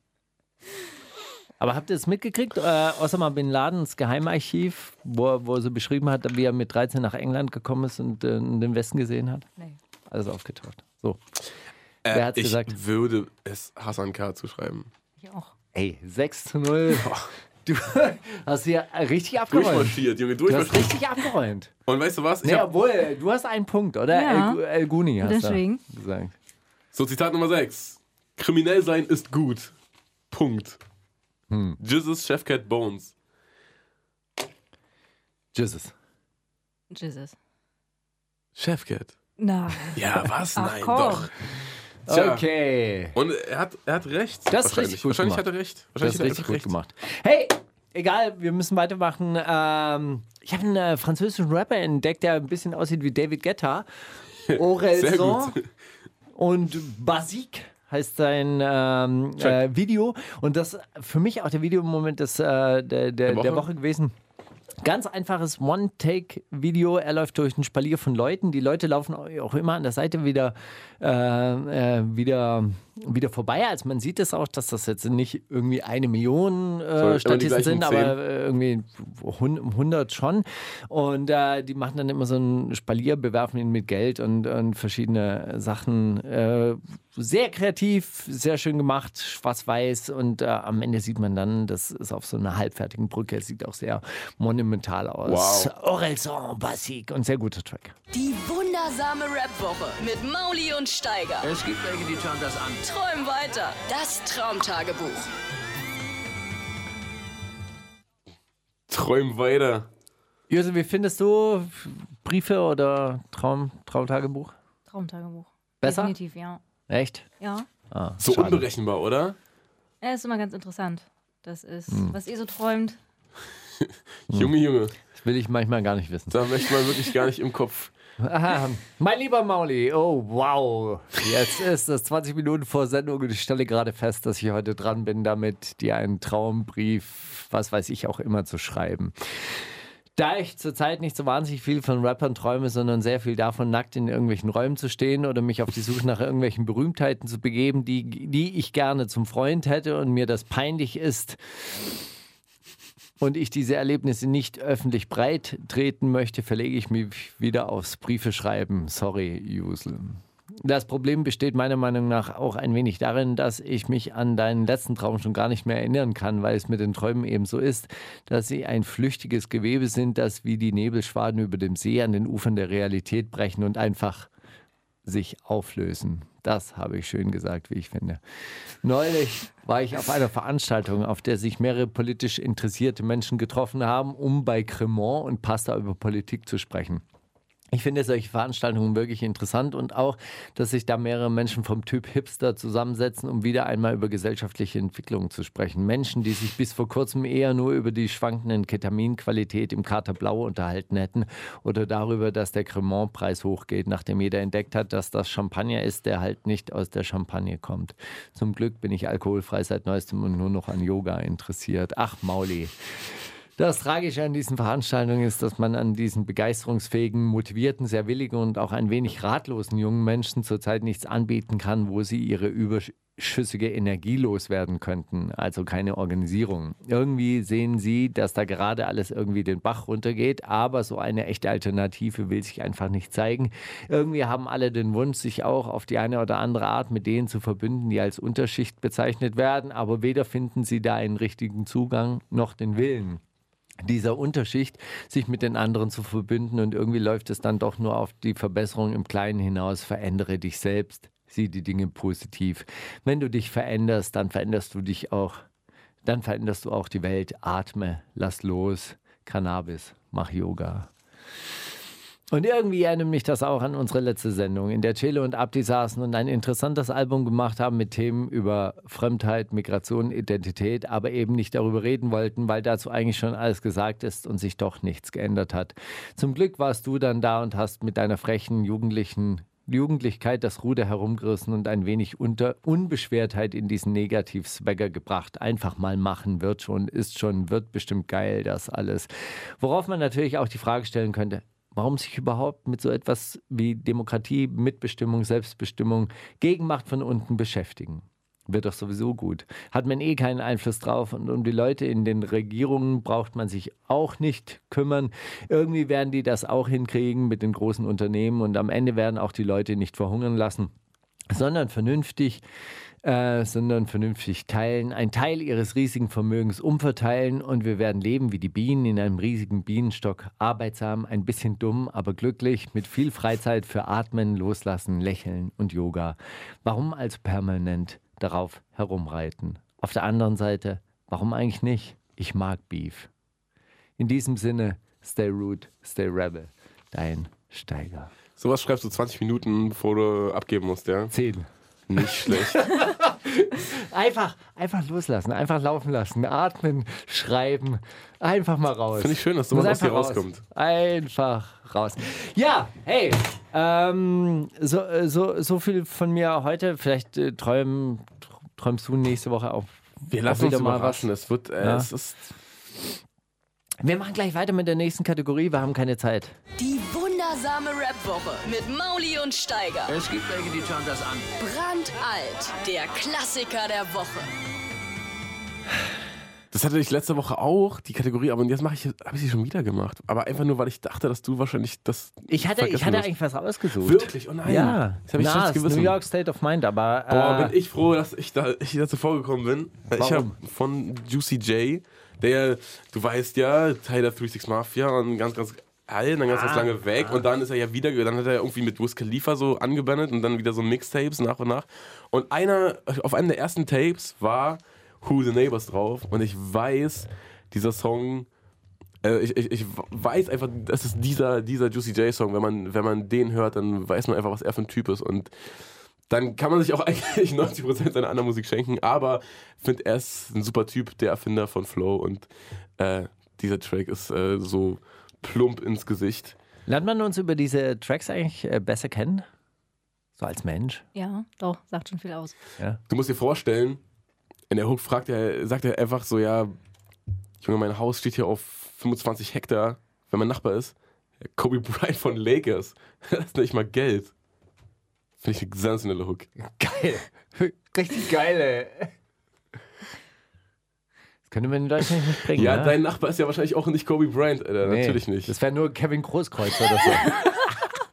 Aber habt ihr es mitgekriegt? Äh, Osama Bin Ladens Geheimarchiv, wo, er- wo er so beschrieben hat, wie er mit 13 nach England gekommen ist und äh, den Westen gesehen hat? Nee. Alles aufgetaucht. So. Wer äh, hat's ich gesagt? würde es Hassan K. zuschreiben. Ich auch. Ey, 6 zu 0. Du hast hier richtig abgeräumt. Durchmarschiert, Junge, Du hast durchmarschiert. richtig abgeräumt. Und weißt du was? Ich Nee, hab, obwohl, du hast einen Punkt, oder? Ja. El, Gu- El Guni hast Deswegen. du gesagt. so, Zitat Nummer 6. Kriminell sein ist gut. Punkt. Hm. Jesus Chefcat Bones. Jesus. Jesus. Chefcat? Na, Ja, was? Ach, Nein, komm. doch. Tja. Okay. Und er hat, er hat recht. Das ist Wahrscheinlich. richtig gut Wahrscheinlich gemacht. hat er recht. Das Wahrscheinlich ist hat er richtig gut recht. gemacht. Hey, egal, wir müssen weitermachen. Ähm, ich habe einen äh, französischen Rapper entdeckt, der ein bisschen aussieht wie David Guetta. Sehr Orelson gut. und Basik heißt sein ähm, äh, Video. Und das für mich auch der Videomoment des, äh, der, der, der, Woche? Woche? gewesen. Ganz einfaches One-Take-Video. Er läuft durch ein Spalier von Leuten. Die Leute laufen auch immer an der Seite wieder, äh, äh, wieder, wieder vorbei. Also man sieht es auch, dass das jetzt nicht irgendwie eine Million immer äh, die Statisten gleichen sind, zehn. aber äh, irgendwie hun- 100 schon. Und äh, die machen dann immer so einen Spalier, bewerfen ihn mit Geld und, und verschiedene Sachen. Äh, sehr kreativ, sehr schön gemacht, schwarz-weiß. Und äh, am Ende sieht man dann, das ist auf so einer halbfertigen Brücke. Es sieht auch sehr monumental aus. Wow. Orelsan, Basik und sehr guter Track. Die wundersame Rap-Woche mit Mauli und Steiger. Es gibt welche, die schauen das an. Träum weiter. Das Traumtagebuch. Träum weiter. Jose, wie findest du Briefe oder Traum, Traumtagebuch? Traumtagebuch. Besser? Definitiv, ja. Echt? Ja. Ah, So schade. unberechenbar, oder? Ja, ist immer ganz interessant. Das ist, Hm. was ihr so träumt. Hm. Junge, Junge. Das will ich manchmal gar nicht wissen. Da möchte man wirklich gar nicht im Kopf. Aha. Mein lieber Mauli, oh wow. Jetzt ist es 20 Minuten vor Sendung und ich stelle gerade fest, dass ich heute dran bin, damit dir einen Traumbrief, was weiß ich auch immer, zu schreiben. Da ich zurzeit nicht so wahnsinnig viel von Rappern träume, sondern sehr viel davon, nackt in irgendwelchen Räumen zu stehen oder mich auf die Suche nach irgendwelchen Berühmtheiten zu begeben, die, die ich gerne zum Freund hätte und mir das peinlich ist, und ich diese Erlebnisse nicht öffentlich breit treten möchte, verlege ich mich wieder aufs Briefe schreiben. Sorry, Jusel. Das Problem besteht meiner Meinung nach auch ein wenig darin, dass ich mich an deinen letzten Traum schon gar nicht mehr erinnern kann, weil es mit den Träumen eben so ist, dass sie ein flüchtiges Gewebe sind, das wie die Nebelschwaden über dem See an den Ufern der Realität brechen und einfach sich auflösen. Das habe ich schön gesagt, wie ich finde. Neulich war ich auf einer Veranstaltung, auf der sich mehrere politisch interessierte Menschen getroffen haben, um bei Cremant und Pasta über Politik zu sprechen. Ich finde solche Veranstaltungen wirklich interessant und auch, dass sich da mehrere Menschen vom Typ Hipster zusammensetzen, um wieder einmal über gesellschaftliche Entwicklungen zu sprechen. Menschen, die sich bis vor kurzem eher nur über die schwankenden Ketaminqualität im Kater Blau unterhalten hätten oder darüber, dass der Cremant-Preis hochgeht, nachdem jeder entdeckt hat, dass das Champagner ist, der halt nicht aus der Champagne kommt. Zum Glück bin ich alkoholfrei seit neuestem und nur noch an Yoga interessiert. Ach, Mauli. Das Tragische an diesen Veranstaltungen ist, dass man an diesen begeisterungsfähigen, motivierten, sehr willigen und auch ein wenig ratlosen jungen Menschen zurzeit nichts anbieten kann, wo sie ihre überschüssige Energie loswerden könnten. Also keine Organisierung. Irgendwie sehen sie, dass da gerade alles irgendwie den Bach runtergeht, aber so eine echte Alternative will sich einfach nicht zeigen. Irgendwie haben alle den Wunsch, sich auch auf die eine oder andere Art mit denen zu verbünden, die als Unterschicht bezeichnet werden, aber weder finden sie da einen richtigen Zugang noch den Willen. dieser Unterschicht, sich mit den anderen zu verbünden und irgendwie läuft es dann doch nur auf die Verbesserung im Kleinen hinaus, verändere dich selbst, sieh die Dinge positiv. Wenn du dich veränderst, dann veränderst du dich auch, dann veränderst du auch die Welt, atme, lass los, Cannabis, mach Yoga. Und irgendwie erinnert mich das auch an unsere letzte Sendung, in der Chelo und Abdi saßen und ein interessantes Album gemacht haben mit Themen über Fremdheit, Migration, Identität, aber eben nicht darüber reden wollten, weil dazu eigentlich schon alles gesagt ist und sich doch nichts geändert hat. Zum Glück warst du dann da und hast mit deiner frechen, jugendlichen Jugendlichkeit das Ruder herumgerissen und ein wenig unter Unbeschwertheit in diesen Negativ-Swagger gebracht. Einfach mal machen, wird schon, ist schon, wird bestimmt geil, das alles. Worauf man natürlich auch die Frage stellen könnte, warum sich überhaupt mit so etwas wie Demokratie, Mitbestimmung, Selbstbestimmung, Gegenmacht von unten beschäftigen. Wird doch sowieso gut. Hat man eh keinen Einfluss drauf und um die Leute in den Regierungen braucht man sich auch nicht kümmern. Irgendwie werden die das auch hinkriegen mit den großen Unternehmen und am Ende werden auch die Leute nicht verhungern lassen, sondern vernünftig äh, sondern vernünftig teilen, einen Teil ihres riesigen Vermögens umverteilen und wir werden leben wie die Bienen in einem riesigen Bienenstock, arbeitsam, ein bisschen dumm, aber glücklich, mit viel Freizeit für Atmen, Loslassen, Lächeln und Yoga. Warum also permanent darauf herumreiten? Auf der anderen Seite, warum eigentlich nicht? Ich mag Beef. In diesem Sinne, stay root, stay rebel, dein Steiger. Sowas schreibst du 20 Minuten, bevor du abgeben musst, ja? 10. Nicht schlecht. Einfach, einfach loslassen, einfach laufen lassen, atmen, schreiben, einfach mal raus. Finde ich schön, dass Muss sowas aus dir einfach raus. rauskommt. Einfach raus. Ja, hey, ähm, so, äh, so, so viel von mir heute. Vielleicht äh, träum, tr- träumst du nächste Woche auch. Wir auch lassen uns wieder mal überraschen. Es wird, äh, Ja. es ist was. Wir machen gleich weiter mit der nächsten Kategorie. Wir haben keine Zeit. Die wundersame Rap-Woche mit Mauli und Steiger. Es gibt welche, die schauen das an. Brandalt, der Klassiker der Woche. Das hatte ich letzte Woche auch, die Kategorie, aber jetzt mache ich, habe ich sie schon wieder gemacht. Aber einfach nur, weil ich dachte, dass du wahrscheinlich das. Ich hatte, ich vergessen hatte wirst. eigentlich was rausgesucht. Wirklich? Oh nein. Ja, Das habe ich Na, schlecht ist gewissen. New York State of Mind, aber. Äh, Boah, bin ich froh, dass ich, da, ich dazu vorgekommen bin. Ich habe Warum? von Juicy J, der, du weißt ja, Teil der 36 Mafia und ganz, ganz allen, dann ganz, Ah. ganz lange weg und dann ist er ja wieder, dann hat er irgendwie mit Wiz Khalifa so angebandelt und dann wieder so Mixtapes nach und nach. Und einer, auf einem der ersten Tapes war Who the Neighbors drauf und ich weiß, dieser Song, äh, ich, ich, ich weiß einfach, das ist dieser, dieser Juicy J-Song, wenn man, wenn man den hört, dann weiß man einfach, was er für ein Typ ist und dann kann man sich auch eigentlich 90% seiner anderen Musik schenken, aber ich finde, er ist ein super Typ, der Erfinder von Flow und äh, dieser Track ist äh, so plump ins Gesicht. Lernt man uns über diese Tracks eigentlich äh, besser kennen? So als Mensch? Ja, doch, sagt schon viel aus. Du musst dir vorstellen, in der Hook fragt er, sagt er einfach so, ja, Junge, mein Haus steht hier auf 25 Hektar, wenn mein Nachbar ist. Kobe Bryant von Lakers. Das ist nicht mal Geld. Finde ich eine sensationelle Hook. Geil. Richtig geil, ey. Das könnte man in Deutschland nicht bringen. Ja, ne? dein Nachbar ist ja wahrscheinlich auch nicht Kobe Bryant, Alter. Nee, Natürlich nicht. Das wäre nur Kevin Großkreuz oder so.